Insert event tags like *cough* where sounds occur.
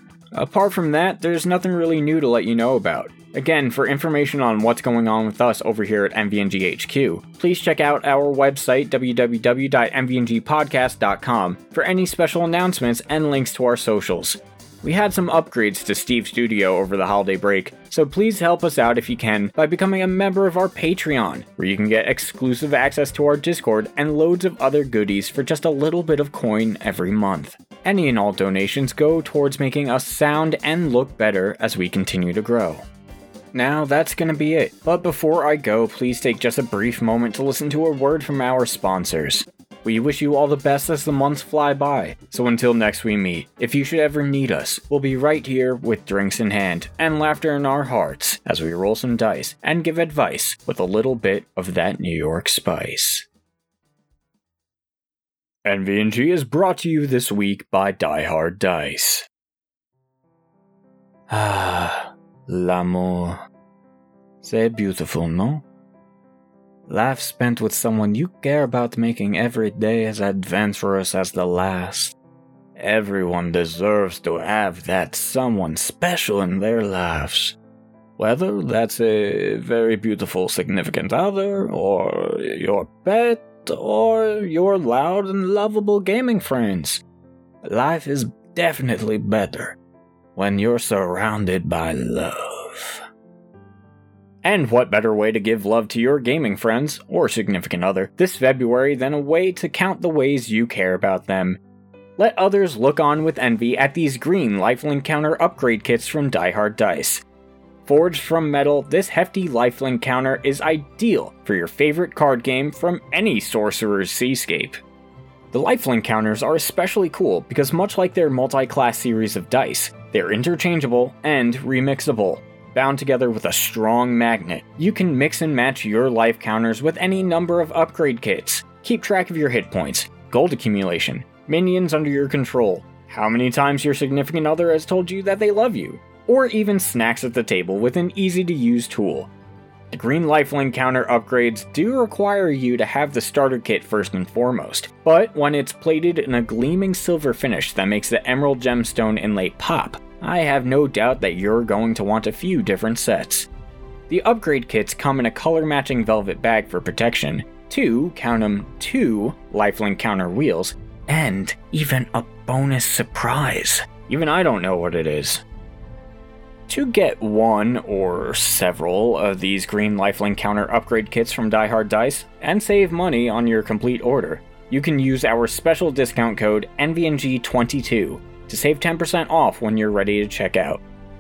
Apart from that, there's nothing really new to let you know about. Again, for information on what's going on with us over here at MVNG HQ, please check out our website www.mvngpodcast.com for any special announcements and links to our socials. We had some upgrades to Steve's studio over the holiday break, so please help us out if you can by becoming a member of our Patreon, where you can get exclusive access to our Discord and loads of other goodies for just a little bit of coin every month. Any and all donations go towards making us sound and look better as we continue to grow. Now that's gonna be it, but before I go, please take just a brief moment to listen to a word from our sponsors. We wish you all the best as the months fly by. So until next we meet, if you should ever need us, we'll be right here with drinks in hand and laughter in our hearts as we roll some dice and give advice with a little bit of that New York spice. NVNG is brought to you this week by Die Hard Dice. *sighs* Ah, l'amour. C'est beautiful, no? Life spent with someone you care about making every day as adventurous as the last. Everyone deserves to have that someone special in their lives. Whether that's a very beautiful significant other, or your pet, or your loud and lovable gaming friends. Life is definitely better when you're surrounded by love. And what better way to give love to your gaming friends or significant other this February than a way to count the ways you care about them? Let others look on with envy at these green lifelink counter upgrade kits from Die Hard Dice. Forged from metal, this hefty lifelink counter is ideal for your favorite card game from any sorcerer's seascape. The lifelink counters are especially cool because, much like their multi class series of dice, they're interchangeable and remixable. Bound together with a strong magnet, you can mix and match your life counters with any number of upgrade kits. Keep track of your hit points, gold accumulation, minions under your control, how many times your significant other has told you that they love you, or even snacks at the table with an easy to use tool. The green lifelink counter upgrades do require you to have the starter kit first and foremost, but when it's plated in a gleaming silver finish that makes the emerald gemstone inlay pop, I have no doubt that you're going to want a few different sets. The upgrade kits come in a color matching velvet bag for protection, two, count 'em, two lifelink counter wheels, and even a bonus surprise. Even I don't know what it is. To get one or several of these green lifelink counter upgrade kits from Die Hard Dice and save money on your complete order, you can use our special discount code NVNG22 to save 10% off when you're ready to check out.